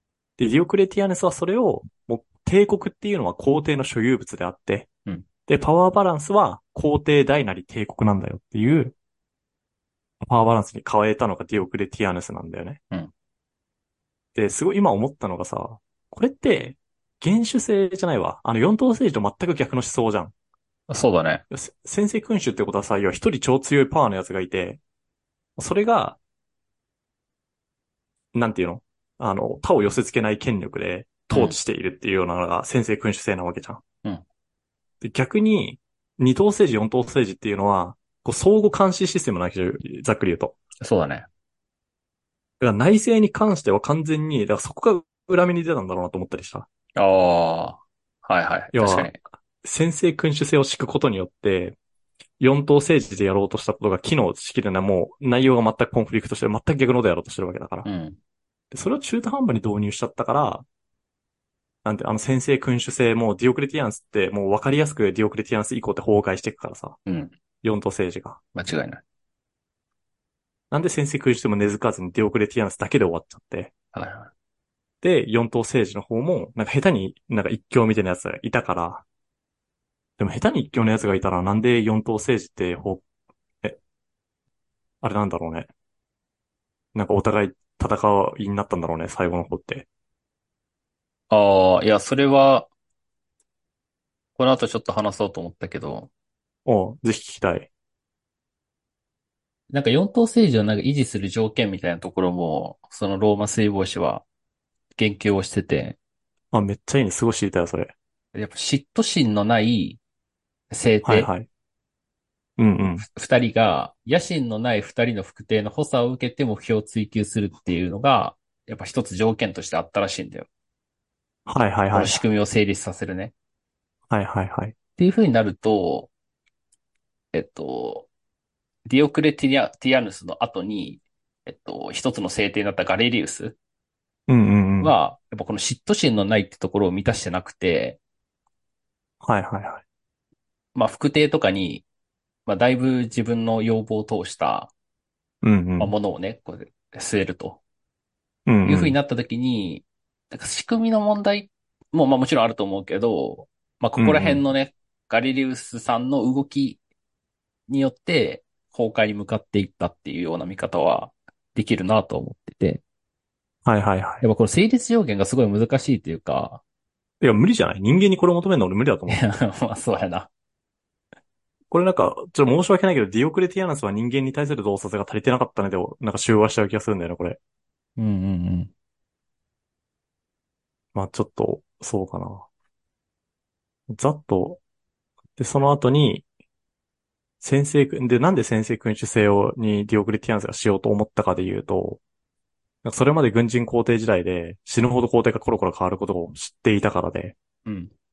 で、ディオクレティアネスはそれを、もう帝国っていうのは皇帝の所有物であって、うん。で、パワーバランスは皇帝大なり帝国なんだよっていうパワーバランスに変えたのがディオクレティアヌスなんだよね。うん。で、すごい今思ったのがさ、これって、元首制じゃないわ。あの、四党政治と全く逆の思想じゃん。そうだね。せ専制君主ってことはさ、要は一人超強いパワーのやつがいて、それが、なんていうのあの、他を寄せ付けない権力でう統治ん。しているっていうようなのが専制君主制なわけじゃん。うん。で、逆に、二党政治、四党政治っていうのは、こう、相互監視システムなわけじゃんざっくり言うと。そうだね。だから内政に関しては完全に、だからそこが裏目に出たんだろうなと思ったりした。ああ。はいはい。要確かは、に。専制君主制を敷くことによって、四党政治でやろうとしたことが機能しきれない、もう内容が全くコンフリクトしてる、全く逆のことをやろうとしてるわけだかうら。ん。でそれを中途半端に導入しちゃったから、なんて、あの専制君主制もディオクレティアンスってもう分かりやすくディオクレティアンス以降って崩壊していくからさ、うん。四党政治が。間違いない。なんで専制君主制も根付かずにディオクレティアンスだけで終わっちゃって、はいはい。で、四党政治の方も、なんか下手になんか一強みたいなやつがいたから、でも下手に一強のやつがいたらなんで四党政治ってほ、え、あれなんだろうね。なんかお互い戦いになったんだろうね、最後の方って。ああ、いや、それはこの後ちょっと話そうと思ったけど、おう、ぜひ聞きたい。なんか四島政治をなんか維持する条件みたいなところも、そのローマ水防止は言及をしてて、あ、めっちゃいいね。すごい知りたいよ、それ。やっぱ嫉妬心のない政はい帝、はい。うんうん。二人が、野心のない二人の副帝の補佐を受けて目標を追求するっていうのが、やっぱ一つ条件としてあったらしいんだよ。はいはいこはのい。仕組みを成立させるね。っはいはいはい。ていう風になると、えっと、ディオクレティア、ティアヌスの後に、えっと、一つの聖帝になったガレリウスうんうんうん。は、やっぱこの嫉妬心のないってところを満たしてなくて、はいはいはい。まあ、副帝とかに、まあ、だいぶ自分の要望を通した、うんうまあ、ん。ものをね、こう、据えるとういう風んう。になんった時に、なんか仕組みの問題も、まあもちろんあると思うけど、まあこうこらんう辺ん。のね、ガリリウスさんの動きによって崩壊に向かっていったっていうような見方はできるなと思ってて、はいはいはい。やっぱこの成立要件がすごい難しいというか、 いや、無理じゃない人間にこれ求めるの俺無理だとい思う。やまあそうやな。これなんか、ちょっと申し訳ないけど、ディオクレティアヌスは人間に対する洞察が足りてなかったねで、なんか終和しちゃう気がするんだよね、これ。うんうんうん。まあちょっと、そうかな。ざっと、で、その後に、先制君、で、なんで先制君主制を、にディオクレティアヌスがしようと思ったかで言うと、なんかそれまで軍人皇帝時代で、死ぬほど皇帝がコロコロ変わることを知っていたからで、うん。